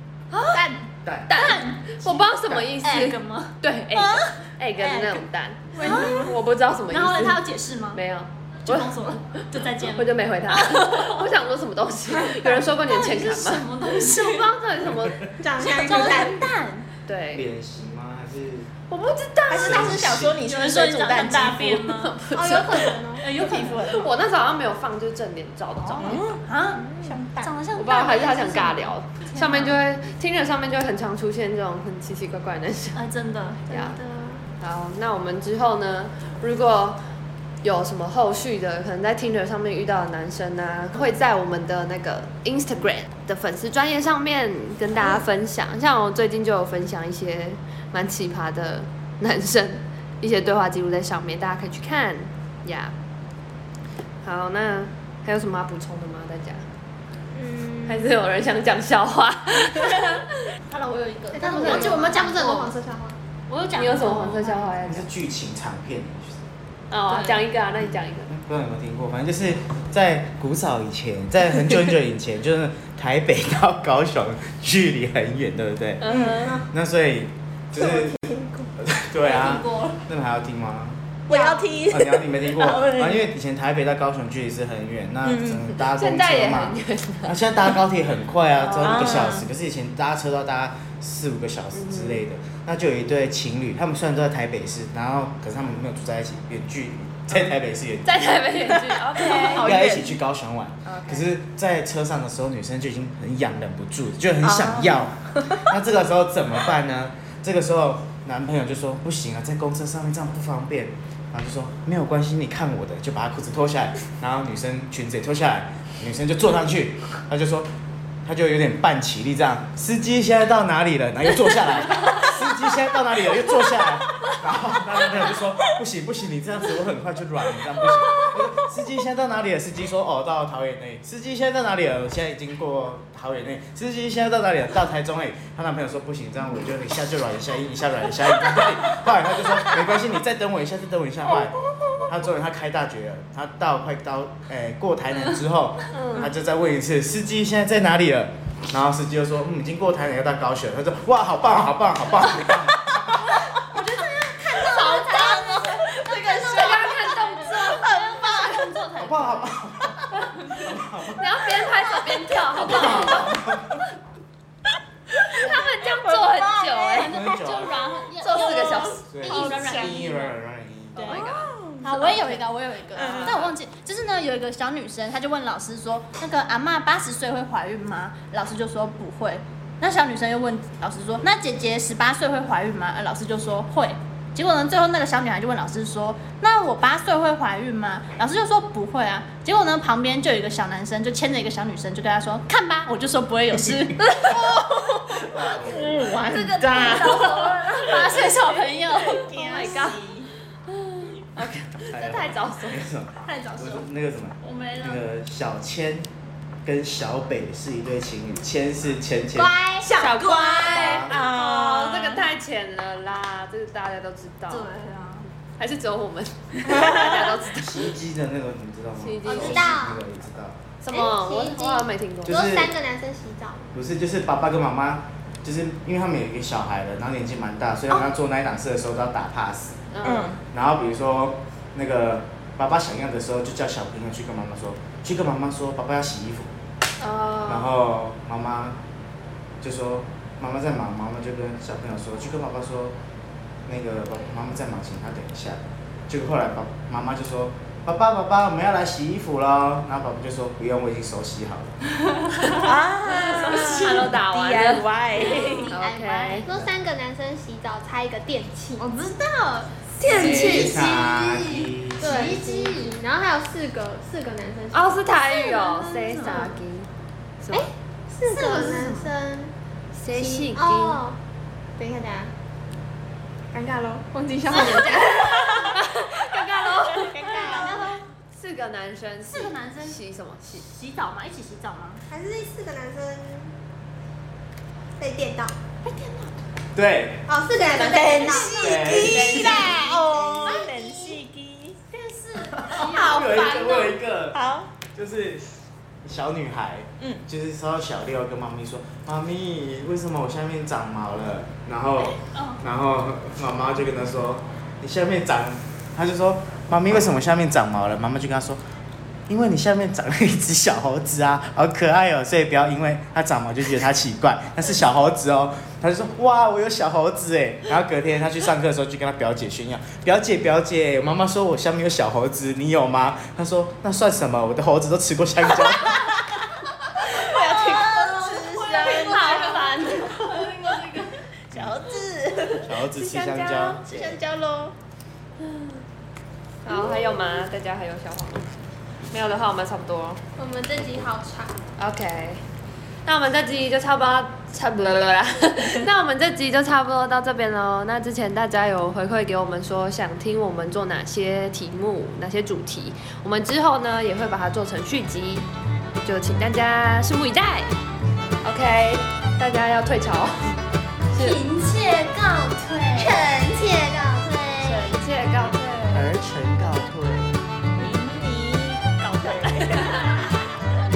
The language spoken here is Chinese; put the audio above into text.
但蛋蛋，我不知道什么意思， egg 啊吗？对 egg egg 的那种蛋，我不知道什么意思，然后呢，他有解释吗？没有，就封我锁了，就再见我了。就没回 他，我想说什么东西，有人说过你的欠这是砍什 吗？么东西我？不知道到底什么，长相中文蛋，对，脸型吗？还是我不知道，还是当时想说你是有不人是说水你煮长蛋得大肌便肤？吗？哦，有可能哦。呃，有可皮肤能很我那时候好像没有放，就是正脸照的照片。嗯啊，像蛋，长得像我不知道，蛋，还是他想尬啊，聊，哪上面就会听着上面就会很常出现这种很奇奇怪怪的事。真的，真呀的，好，那我们之后呢，如果有什么后续的，可能在听着上面遇到的男生呢、会在我们的那个 Instagram 的粉丝专业上面跟大家分享。像我最近就有分享一些蛮奇葩的男生一些对话记录在上面，大家可以去看呀。好，那还有什么要补充的吗？大家嗯，还是有人想讲笑话？哦好了，我有一个哎，但但是是我我觉得我们讲不这是个黄我，色笑话，我有讲，你有什么黄色笑？话要那哎讲？是剧情长片，就是哦，对讲一个啊，那你讲一个。不知道有没有听过，反正就是在古早以前，在很久很久以前，就是台北到高雄距离很远，对不对？嗯哼，那所以就是对啊，哦那你还要听吗？我要踢啊，。你要你没听过，好啊，因为以前台北到高雄距离是很远，那只能搭公现在也车嘛很。远。 那啊现在搭高铁很快啊，只要一个小时啊，可是以前搭车都要搭四五个小时之类的。那就有一对情侣，他们虽然都在台北市，然后可是他们没有住在一起，远距离在台北市远距离。在台北远距，OK。好要一远起去高雄玩 OK 可是，在车上的时候，女生就已经很痒，忍不住，就很想要。那这个时候怎么办呢？这个时候，男朋友就说：“不行啊，在公车上面这样不方便。”然后就说：“没有关系，你看我的。”就把她裤子脱下来，然后女生裙子也脱下来，女生就坐上去。他就说：“他就有点半起立这样。”司机现在到哪里了？然后又坐下来。 司机现在到哪里了？又坐下来。然后他男朋友就说：“不行不行，你这样子我很快就软了，你这样不行。”司机现在到哪里了？司机说哦，到桃园内。司机现在到哪里了？我现在已经过桃园内。司机现在到哪里了？到台中内。她男朋友说不行，这样我就一下就软一下硬，一下软一下硬。 后来她就说没关系，你再等我一下，再等我一下。后来她终于她开大绝了，她到快到哎、过台南之后，她就再问一次司机现在在哪里了。然后司机就说嗯，已经过台南要到高雄。她说哇，好棒，好棒，好棒。好棒哦，这个不好？你要边拍手边跳，好不好？他们这样做很久欸哎、很久就软要做四个小时。对硬硬软软硬硬软软硬。对 Oh my god！好，我也有一哦个，我也有一个嗯，但我忘记，就是呢，有一个小女生，她就问老师说，那个阿嬷八十岁会怀孕吗？老师就说不会。那小女生又问老师说，那姐姐十八岁会怀孕吗？呃老师就说会。结果呢，最后那个小女孩就问老师说，那我八岁会怀孕吗？老师就说不会啊。结果呢，旁边就有一个小男生就牵着一个小女生，就对她说，看吧，我就说不会 有事。嗯，完这个蛋。哦八岁小朋友， Oh 啊 my god！这太早熟了没什么，太早我熟说，那个什么，我没那了。个小千跟小北是一对情侣，千是千千，乖，小乖哦啊，，这个太浅了啦，这个大家都知道，啊。还是只有我们大家都知道？洗衣机的那个你知道吗？洗衣机手洗我知道那个你知道？什么？我洗衣机我好像没听过就。都是三个男生洗澡，不是，就是爸爸跟妈妈，就是因为他们有一个小孩了，然后年纪蛮大，所以他们要做那一档事的时候都要打 pass。嗯嗯，，然后比如说那个爸爸想要的时候，就叫小朋友去跟妈妈说，去跟妈妈说爸爸要洗衣服，然哦，后妈妈就说妈妈在忙，妈妈就跟小朋友说，去跟爸爸说那个爸妈妈在忙，请他等一下。结果后来爸妈妈就说。爸爸，爸爸，我们要来洗衣服喽。然后爸爸就说不用，我已经手洗好了。啊，他都嗯打完了。 DIY， OK，都哎三个男生洗澡猜一个电器，我知道，电器洗茶机对，洗衣机然后还有四个四个男生洗哦澡，是台语哦是，say 啊啥鸡？哎，四个是男生洗 say 戏鸡？哦，等一下，等一下。尴尬喽，忘记笑人家。尴尬喽。尴尬喽，四个男生，四个男生洗什么洗？洗澡吗？一起洗澡吗？还是四个男生被电到？对，哦，四个男生被电 到。对啦，哦，冷气机，电视，我有一个，我有一个，好，就是小女孩，嗯，就是稍小六跟妈咪说，妈咪，为什么我下面长毛了？然后，然后妈妈就跟她说，你下面长，她就说，妈咪，为什么下面长毛了？妈妈就跟她说。因为你下面长了一只小猴子啊，好可爱哦，所以不要因为它长毛就觉得它奇怪，它是小猴子哦。 她就说哇，我有小猴子哎。然后隔天她去上课的时候，就跟她表姐炫耀，表姐表姐，妈妈说我下面有小猴子，你有吗？她说那算什么，我的猴子都吃过香 蕉。我要听真麻烦。小智，小猴子吃香香蕉，吃香蕉喽。好，还有吗？大家还有小黄吗？ 没有的话，我们差不多。我们这集好长， OK，那我们这集就差不多，差不多了 啦。那我们这集就差不多到这边喽。那之前大家有回馈给我们说想听我们做哪些题目、哪些主题，我们之后呢也会把它做成续集，就请大家拭目以待。OK，大家要退潮，是嫔妾告臣退，妾告退。臣妾告退。儿臣告退。